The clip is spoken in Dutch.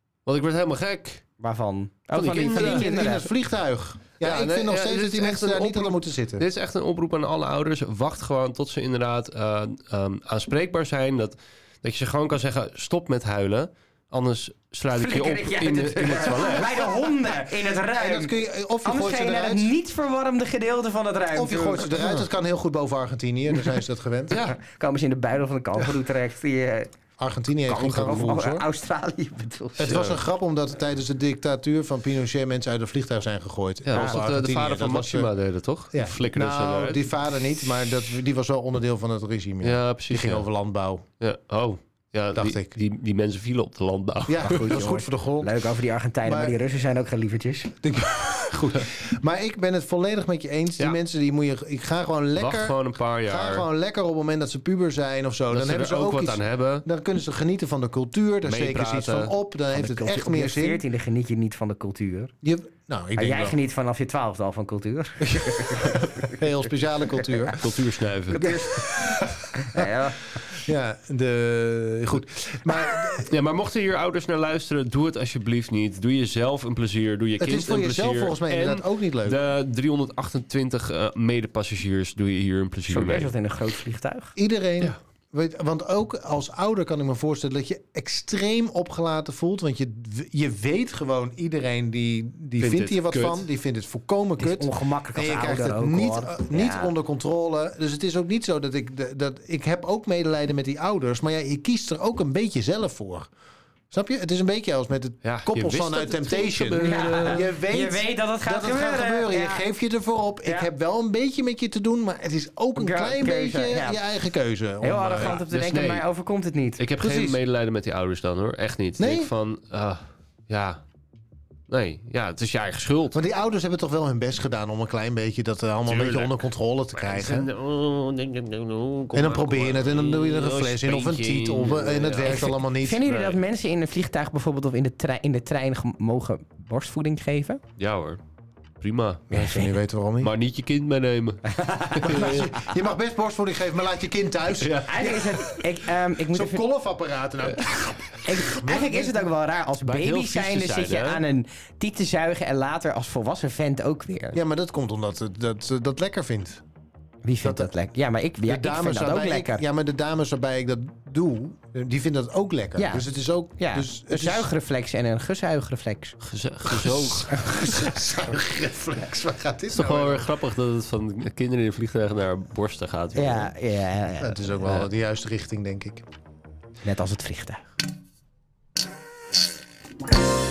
Want ik werd helemaal gek. Waarvan? Oh, die van die, van die kinderen. In, in kinderen. het vliegtuig. Ja, Ja, ik nee, vind nog ja, steeds dit dat die is echt mensen een daar niet oproep. hadden moeten zitten. Dit is echt een oproep aan alle ouders. Wacht gewoon tot ze inderdaad eh, ehm, aanspreekbaar zijn. Dat, dat je ze gewoon kan zeggen, stop met huilen. Anders sluit ik je op Flikker ik in, je uit de, het- in het toilet. Bij de honden in het En ruim. dat kun je, of je Anders gooit ga ze je naar het eruit, niet verwarmde gedeelte van het ruim. of je gooit ze eruit. Dat kan heel goed boven Argentinië, daar zijn ze dat gewend. Ja, Komen ze in de buidel van de kangeroe terecht. Die, eh, Argentinië heeft geen of- kangeroes, of hoor. Australië bedoel Het was een grap omdat er tijdens de dictatuur van Pinochet mensen uit een vliegtuig zijn gegooid. ja, was Boven dat, eh, de Argentinië. vader van Dat was, Maxima eh, deed dat toch? Ja. Die flikkerde ze nou, eruit. die vader niet, maar dat, die was wel onderdeel van het regime. ja. Ja, die precies. ging ja. over landbouw. Ja, oh. Ja, Dacht die, ik. Die, die mensen vielen op de landbouw. Ja, goed, dat is goed jongens. voor de grond. Leuk over die Argentijnen, maar, Maar- die Russen zijn ook geen lievertjes. Maar ik ben het volledig met je eens. Die Ja. mensen, die moet je... Ik ga gewoon Wacht lekker... gewoon een paar Ga jaar. gewoon lekker op het moment dat ze puber zijn of zo. dat dan ze hebben er ze ook, ook, wat iets, aan hebben. Dan kunnen ze genieten van de cultuur. Daar zeker ze iets Meepraten. van op. Dan heeft het echt meer Op zin. je 14e geniet je niet van de cultuur. Je, nou, ik Maar denk jij wel. geniet vanaf je 12e al van cultuur. Heel speciale cultuur. Cultuur snuiven. Ja, ja. Ja, de, goed. Maar Ja, maar mochten hier ouders naar luisteren, doe het alsjeblieft niet. Doe jezelf een plezier, doe je het kind is voor een jezelf plezier. volgens mij en inderdaad ook niet leuk. de 328 eh, medepassagiers doe je hier een plezier Zo mee. best wel in een groot vliegtuig. Iedereen... Ja. Weet, want ook als ouder kan ik me voorstellen dat je extreem opgelaten voelt. Want je, je weet gewoon, iedereen die, die vindt, dit hier wat kut. van. Die vindt het volkomen Het kut. is ongemakkelijk En als je krijgt ouder het ook, niet, hoor. eh, niet Ja. onder controle. Dus het is ook niet zo dat ik... de- Dat, ik heb ook medelijden met die ouders. Maar ja, je kiest er ook een beetje zelf voor. Snap je? Het is een beetje als met het Ja, je koppel wist van dat uit het Temptation. ging gebeuren. Je, weet Je weet dat het gaat dat het gaat gebeuren. gebeuren. Je Ja. geeft je ervoor op. Ik Ja. heb wel een beetje met je te doen. Maar het is ook een Ja, klein keuze, beetje ja. je eigen keuze. om, Heel eh, arrogant om te dus denken, nee. mij overkomt het niet. Ik heb geen Precies. medelijden met die ouders dan hoor. Echt niet. Nee? Ik denk van, ah, ja. Nee, ja, het is je eigen schuld. Want die ouders hebben toch wel hun best gedaan om een klein beetje dat eh, allemaal een beetje Tuurlijk. onder controle te krijgen. En En dan probeer je het en dan doe je er een fles in of een tiet op eh, en het werkt allemaal niet. Vinden jullie Nee. dat mensen in een vliegtuig bijvoorbeeld of in de, trein in de trein ge- mogen borstvoeding geven? Ja hoor, prima. Ja, ik zou niet weten waarom niet. Maar niet je kind meenemen. Je mag best borstvoeding geven, maar laat je kind thuis. Eigenlijk is het, ik, ehm, ik moet Zo'n even- kolfapparaat. Nou. ik- eigenlijk is het ook wel raar. Als heel baby vies te zijnde zijn, zit je hè? aan een tiet te zuigen en later als volwassen vent ook weer. Ja, maar dat komt omdat ze dat, ze dat lekker vindt. Wie vindt dat, lekker? Ja, maar ik, ja, ik vind dat ook waarbij lekker. Ik, ja, maar de dames waarbij ik dat doe, eh, die vinden dat ook lekker. Ja. Dus het is ook... Ja, Dus een het zuigreflex en een gezuigreflex. Geze- Gezoog. Het is zuigreflex. Waar gaat dit is toch nou wel weer heen? grappig dat het van kinderen in vliegtuigen naar borsten gaat. Ja, ja, ja, Ja, ja. het is ook wel de juiste richting, denk ik. net als het vliegtuig.